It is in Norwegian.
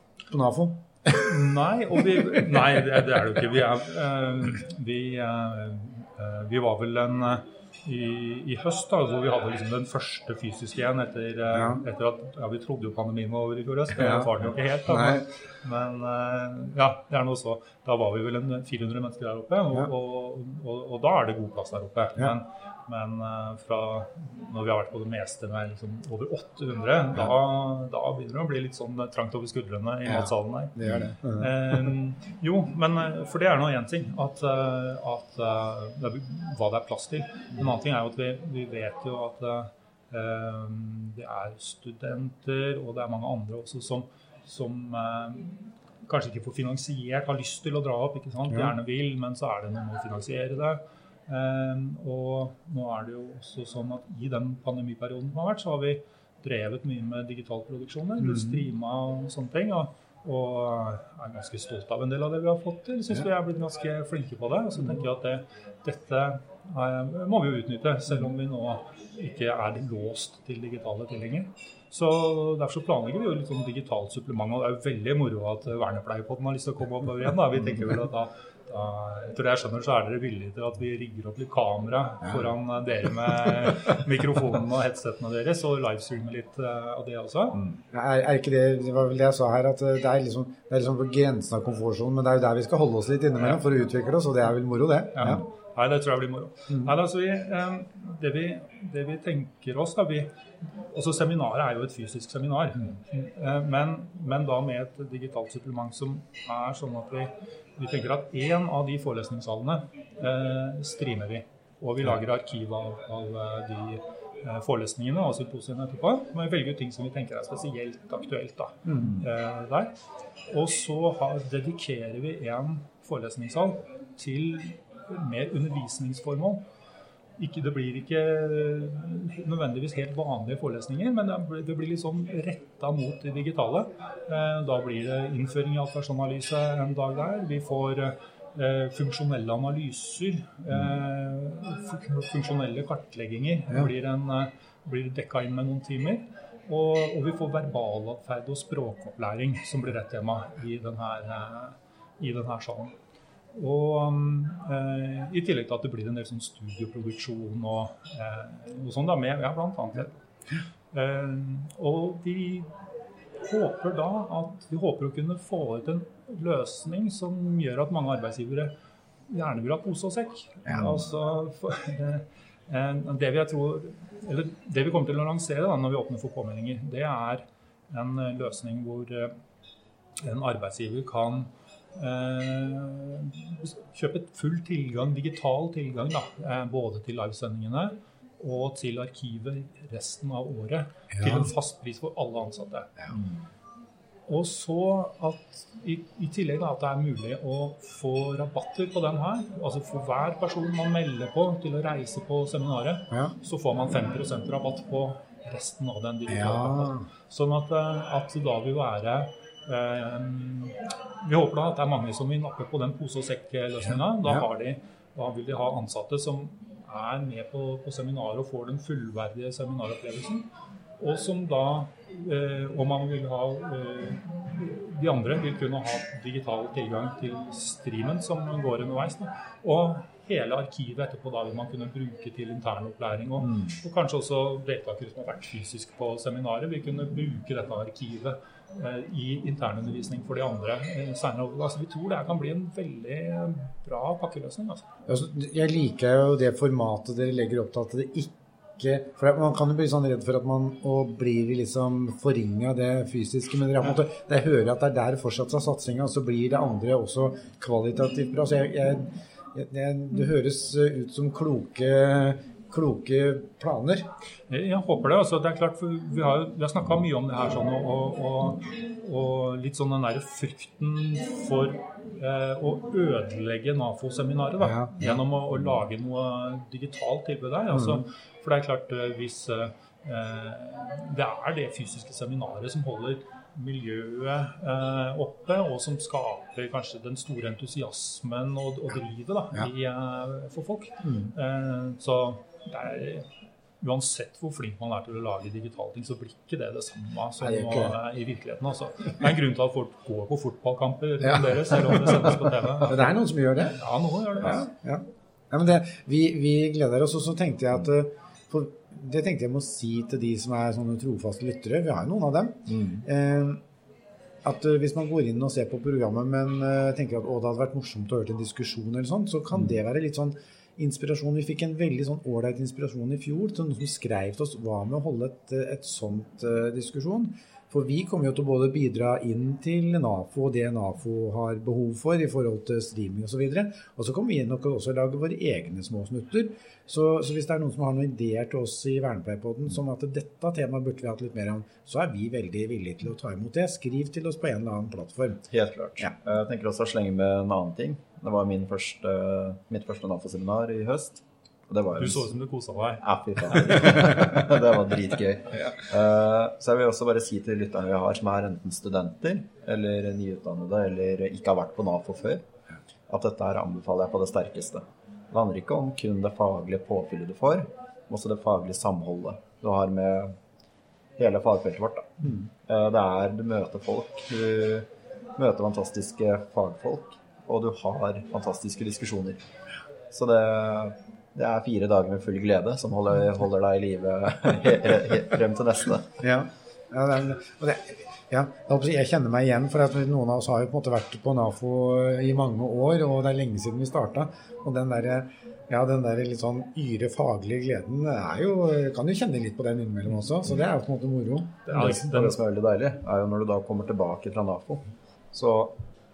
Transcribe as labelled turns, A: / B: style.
A: på NAFO.
B: Nei, vi, nei det, det, er det jo ikke. Vi, er, uh, vi, uh, vi var vel en uh, i, i, høst, da, hvor vi hadde liksom den første fysiske igjen etter, eh, ja. etter at ja, Vi trodde jo pandemien var over i fjor høst, det den jo ikke helt. Da, men, men, eh, ja, det er noe så. Da var vi vel en 400 mennesker der oppe, og, og, og, og da er det god plass der oppe. Men, men uh, fra når vi har vært på det meste med liksom over 800, ja. da, da, begynner det å bli litt sånn trangt over skuldrene i ja, matsalen der.
A: Det gjør det.
B: Mm. Eh, jo, men eh, for det er nå én ting, at, at hva det er plass til. En annen ting er jo at vi, vi vet jo at det er studenter, og det er mange andre også som, som kanskje ikke får finansiert, har lyst til å dra opp, ikke sant? gjerne vil, men så er det noe med å finansiere det. Ehm, og nå er det jo også sånn at i den pandemiperioden som har vært, så har vi drevet mye med digitalproduksjoner. Mm. Streama og sånne ting. Og, og, er ganske stolt av en del av det vi har fått til. Syns vi er blitt ganske flinke på det. Og så tenker jeg at det, dette eh, må vi jo utnytte, selv om vi nå ikke er låst til digitale tilhenger. Så Derfor så planlegger vi jo litt sånn digitalt supplement. og Det er jo veldig moro at Vernepleiepodden har lyst til å komme opp igjen. da. Vi tenker vel at da, da etter det jeg skjønner, så er dere villige til at vi rigger opp litt kamera foran dere med mikrofonen og headsetene deres, og livestreamer litt uh, av det også.
A: Mm. Er, er, ikke det det var vel det jeg sa her, at det er liksom, det er liksom på grensen av komfortsonen, men det er jo der vi skal holde oss litt innimellom for å utvikle oss, og det er vel moro, det.
B: Ja. ja. Nei, det tror jeg blir moro. Mm. Nei, altså, vi, det, vi, det, vi, tenker oss da, vi, også Seminaret er jo et fysisk seminar, mm. men, men, da med et digitalt supplement som er sånn at vi, vi tenker at én av de forelesningssalene eh, streamer vi. Og vi lager arkiv av, av eh, de eh, forelesningene og symposiene etterpå. Men vi velger ut ting som vi tenker er spesielt aktuelt da, mm. eh, der. Og så har, dedikerer vi en forelesningssal til mer undervisningsformål. Ikke, det blir ikke nødvendigvis helt vanlige forelesninger, men det blir litt sånn retta mot det digitale. Eh, da blir det innføring i atferdsanalyse en dag der. Vi får eh, funksjonelle analyser. Eh, funksjonelle kartlegginger blir, en, blir dekka inn med noen timer. Og, og vi får verbalatferd og språkopplæring, som blir et tema i denne, i denne salen. Og eh, I tillegg til at det blir en del sånn studioproduksjon og eh, noe sånt da, med ja, blant annet. Eh, og vi håper da at vi håper å kunne få ut en løsning som gjør at mange arbeidsgivere gjerne vil ha pose og sekk. Ja. Altså, for, eh, det, vi tror, det vi kommer til å lansere da, når vi åpner for påmeldinger, det er en løsning hvor eh, en arbeidsgiver kan Eh, kjøpe full tilgang, digital tilgang, da, eh, både til livesendingene og til arkivet resten av året. Ja. Til en fast pris for alle ansatte. Ja. Og så at i, i tillegg da, at det er mulig å få rabatter på den her. Altså for hver person man melder på til å reise på seminaret, ja. så får man 5% rabatt på resten av den digitale. Ja. Sånn at, eh, at da vil være Eh, vi håper da at det er mange som vil nappe på den pose og sekk-løsninga. Da, da, vil de ha ansatte som er med på, på seminaret og får den fullverdige seminaropplevelsen. Og som da, eh, om man vil ha eh, De andre vil kunne ha digital tilgang til streamen som går underveis. Da. Og hele arkivet etterpå da vil man kunne bruke til internopplæring. Og, mm. og kanskje også deltakere som har vært fysisk på seminaret, vil kunne bruke dette arkivet i internundervisning for de andre eh, senere. Altså, vi tror det kan bli en veldig bra pakkeløsning. Altså.
A: Jeg liker jo det formatet dere legger opp til at det ikke for Man kan jo bli sånn redd for at man blir liksom forringa det fysiske. Men måte, jeg hører at det er der fortsatt er satsinga, og så blir det andre også kvalitativt bra. Så jeg, jeg, jeg, det høres ut som kloke kloke planer.
B: Jeg håper det. altså det er klart, Vi har, vi har snakka mye om det her sånn, og, og, og litt sånn den der frykten for eh, å ødelegge NAFO-seminaret ja, ja. gjennom å, å, lage noe digitalt tilbud der. Altså, mm. For det er klart, eh, hvis eh, det er det fysiske seminaret som holder miljøet eh, oppe, og som skaper kanskje den store entusiasmen og, og drivet da, ja. i, eh, for folk. Mm. Eh, så er Uansett hvor flink man er til å lage digitale ting, så blir ikke det det samme som Nei, i virkeligheten. Altså. Det er en grunn til at folk går på fotballkamper ja. deres, selv om det sendes på TV.
A: Det er noen som gjør det?
B: Ja, noen gjør det.
A: Ja, ja. ja men det, vi, vi, gleder oss. Og så tenkte jeg at eh, for, Det tenkte jeg må si til de som er sånne trofaste lyttere. Vi har jo noen av dem. Mm. Eh, at uh, Hvis man går inn og ser på programmet, men uh, tenker at å, det hadde vært morsomt å høre en diskusjon, eller sånt, så kan mm. det være litt sånn inspirasjon. Vi fikk en veldig sånn ålreit inspirasjon i fjor til noen som skrev til oss hva med å holde et, et sånt uh, diskusjon. For vi kommer jo til å både bidra inn til NAFO og det NAFO har behov for i forhold til streaming osv. Og, så og så kommer vi nok også lage våre egne små snutter. Så, så, hvis det er noen som har noen ideer til oss i Vernepleierpodden som at dette temaet burde vi hatt litt mer om, så er vi veldig villige til å ta imot det. Skriv til oss på en eller annen plattform.
C: Helt klart. Ja. Jeg tenker også å slenge med en annen ting. Det var første, mitt første NAFO-seminar i høst.
B: Du så ut som du kosa deg.
C: Ja, fy faen. det var dritgøy. ja. uh, så jeg vil også bare si til lytterne vi har som er enten studenter eller nyutdannede eller ikke har vært på NAFO før, at dette her anbefaler jeg på det sterkeste. Det handler ikke om kun det faglige påfyllet du får, men også det faglige samholdet du har med hele fagfeltet vårt. Da. Uh, Det er Du møter folk, du møter fantastiske fagfolk, og du har fantastiske diskusjoner. Så det, det er fire dager med full glede som holder, holder deg i live frem til neste.
A: Ja. ja, det er, og det, ja jeg kjenner meg igjen, for at noen av oss har jo på en måte vært på NAFO i mange år, og det er lenge siden vi starta. Og den der, ja, den der litt sånn yre faglige gleden er jo, kan jo kjenne litt på den innimellom også, så det er jo på en måte moro.
B: Det er,
C: det, det som er veldig deilig, er jo når du da kommer tilbake fra NAFO, så